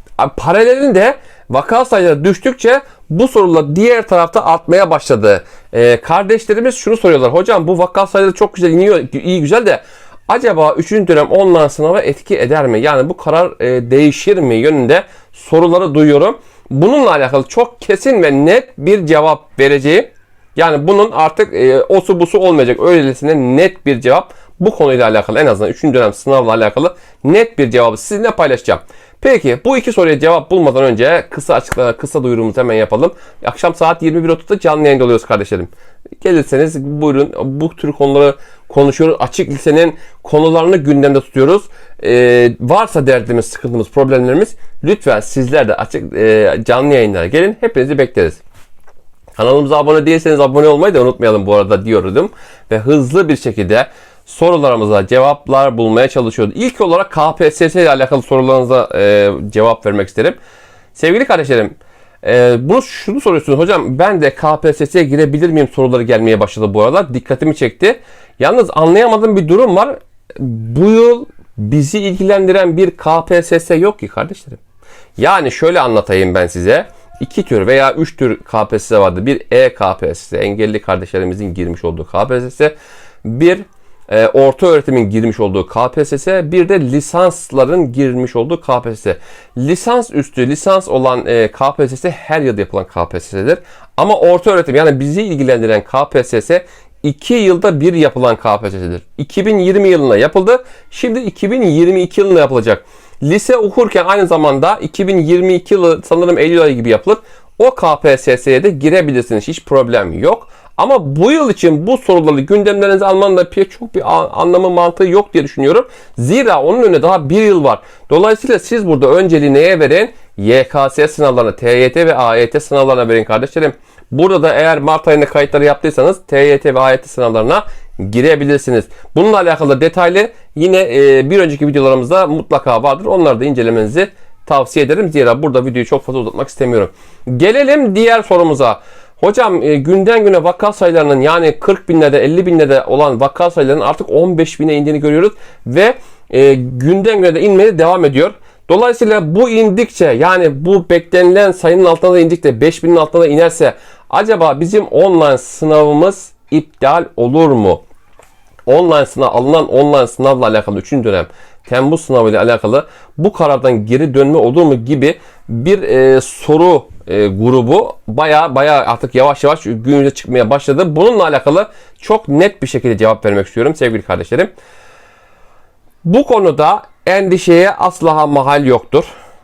Abi Paralelinde vaka sayıları düştükçe bu sorular diğer tarafta artmaya başladı. Ee, kardeşlerimiz şunu soruyorlar. Hocam bu vaka sayıları çok güzel iniyor. iyi güzel de acaba 3. dönem online sınava etki eder mi? Yani bu karar e, değişir mi yönünde soruları duyuyorum. Bununla alakalı çok kesin ve net bir cevap vereceğim. Yani bunun artık e, osu busu olmayacak. Öylesine net bir cevap bu konuyla alakalı en azından 3. dönem sınavla alakalı net bir cevabı sizinle paylaşacağım. Peki bu iki soruya cevap bulmadan önce kısa açıklama, kısa duyurumuzu hemen yapalım. Akşam saat 21.30'da canlı yayında oluyoruz kardeşlerim. Gelirseniz buyurun bu tür konuları konuşuyoruz. Açık lisenin konularını gündemde tutuyoruz. Ee, varsa derdimiz, sıkıntımız, problemlerimiz lütfen sizler de açık e, canlı yayınlara gelin. Hepinizi bekleriz. Kanalımıza abone değilseniz abone olmayı da unutmayalım bu arada diyordum. Ve hızlı bir şekilde sorularımıza cevaplar bulmaya çalışıyoruz. İlk olarak KPSS ile alakalı sorularınıza e, cevap vermek isterim. Sevgili kardeşlerim, e, bunu şunu soruyorsunuz hocam ben de KPSS'ye girebilir miyim soruları gelmeye başladı bu aralar. Dikkatimi çekti. Yalnız anlayamadığım bir durum var. Bu yıl bizi ilgilendiren bir KPSS yok ki kardeşlerim. Yani şöyle anlatayım ben size. İki tür veya üç tür KPSS vardı. Bir E-KPSS, engelli kardeşlerimizin girmiş olduğu KPSS. Bir e, orta öğretimin girmiş olduğu KPSS, bir de lisansların girmiş olduğu KPSS. Lisans üstü, lisans olan e, KPSS her yıl yapılan KPSS'dir. Ama orta öğretim yani bizi ilgilendiren KPSS 2 yılda bir yapılan KPSS'dir. 2020 yılında yapıldı. Şimdi 2022 yılında yapılacak. Lise okurken aynı zamanda 2022 yılı sanırım Eylül ayı gibi yapılır. O KPSS'ye de girebilirsiniz. Hiç problem yok. Ama bu yıl için bu soruları gündemlerinize almanın da pek çok bir anlamı mantığı yok diye düşünüyorum. Zira onun önüne daha bir yıl var. Dolayısıyla siz burada önceliği neye verin? YKS sınavlarına, TYT ve AYT sınavlarına verin kardeşlerim. Burada da eğer Mart ayında kayıtları yaptıysanız TYT ve AYT sınavlarına girebilirsiniz. Bununla alakalı detaylı yine bir önceki videolarımızda mutlaka vardır. Onları da incelemenizi tavsiye ederim. Zira burada videoyu çok fazla uzatmak istemiyorum. Gelelim diğer sorumuza. Hocam e, günden güne vaka sayılarının yani 40 binlerde 50 binlerde olan vaka sayılarının artık 15 bine indiğini görüyoruz. Ve e, günden güne de inmeye devam ediyor. Dolayısıyla bu indikçe yani bu beklenilen sayının altına da indikçe 5000'in altına da inerse acaba bizim online sınavımız iptal olur mu? Online sınav alınan online sınavla alakalı 3. dönem Temmuz sınavı ile alakalı bu karardan geri dönme olur mu gibi bir e, soru e, grubu baya baya artık yavaş yavaş gün yüze çıkmaya başladı. Bununla alakalı çok net bir şekilde cevap vermek istiyorum sevgili kardeşlerim. Bu konuda endişeye asla mahal yoktur.